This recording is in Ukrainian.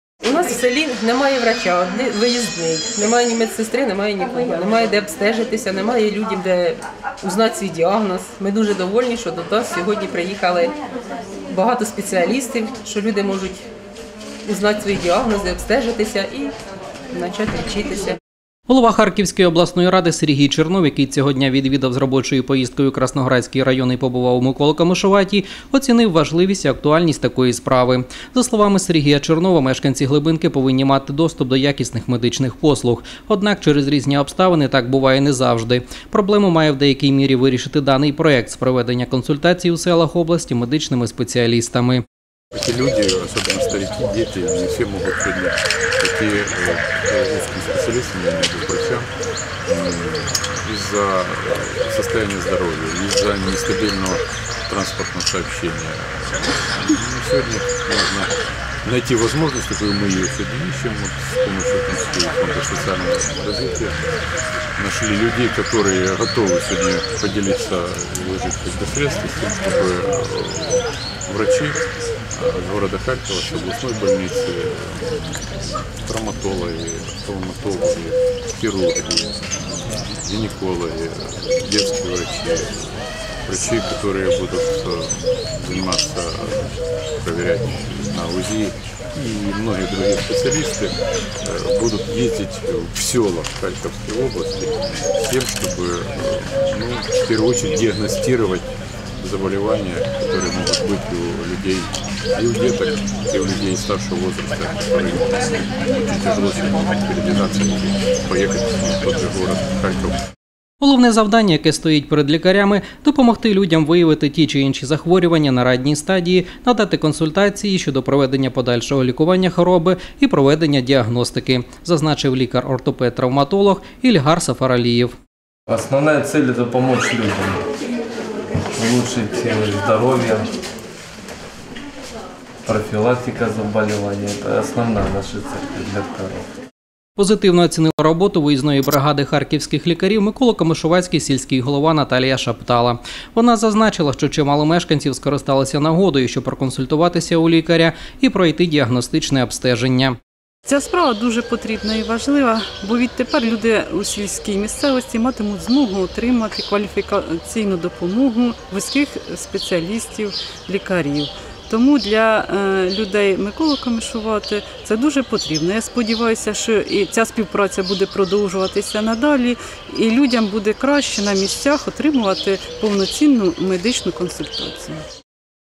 У нас в селі немає врача, один виїзний, немає ні медсестри, немає нікого, немає де обстежитися, немає людям, де узнати свій діагноз. Ми дуже довольні, що до нас сьогодні приїхали багато спеціалістів, що люди можуть узнати свої діагнози, обстежитися і почати лічитися. Голова Харківської обласної ради Сергій Чернов, який цього дня відвідав з робочою поїздкою Красноградський район і побував у Микола Камишуваті, оцінив важливість і актуальність такої справи. За словами Сергія Чернова, мешканці глибинки повинні мати доступ до якісних медичних послуг. Однак через різні обставини так буває не завжди. Проблему має в деякій мірі вирішити даний проект з проведення консультацій у селах області медичними спеціалістами. Эти люди, особенно старики, дети, не все могут сегодня такие э, узкие специалисты, я имею в виду врачам, из-за э, состояния здоровья, из-за нестабильного транспортного сообщения. Ну, сегодня найти возможность, такую мы ее ищем, вот с помощью фонда социального развития. Нашли людей, которые готовы сегодня поделиться и вложить какие-то средства с чтобы э, врачи э, города Харькова, с областной больницы, э, травматологи, травматологи, хирурги, гинекологи, детские врачи, врачи, которые будут э, заниматься, проверять на УЗИ и многие другие специалисты э, будут ездить в села Харьковской области с тем, чтобы э, ну, в первую очередь диагностировать заболевания, которые могут быть у людей, и у деток, и у людей старшего возраста, которые очень тяжело сегодня передвигаться поехать в тот же город Харьков. Головне завдання, яке стоїть перед лікарями, допомогти людям виявити ті чи інші захворювання на ранній стадії, надати консультації щодо проведення подальшого лікування хвороби і проведення діагностики, зазначив лікар-ортопед-травматолог Ільгар Сафаралієв. Основна ціль допомогти людям, улучшити здоров'я, профілактика заболівання. Це основна наша ціль для лікарів. Позитивно оцінила роботу виїзної бригади харківських лікарів Микола Комишувацький сільський голова Наталія Шаптала. Вона зазначила, що чимало мешканців скористалися нагодою, щоб проконсультуватися у лікаря і пройти діагностичне обстеження. Ця справа дуже потрібна і важлива, бо відтепер люди у сільській місцевості матимуть змогу отримати кваліфікаційну допомогу вузьких спеціалістів, лікарів. Тому для е, людей Миколи Комишувати це дуже потрібно. Я сподіваюся, що і ця співпраця буде продовжуватися надалі, і людям буде краще на місцях отримувати повноцінну медичну консультацію.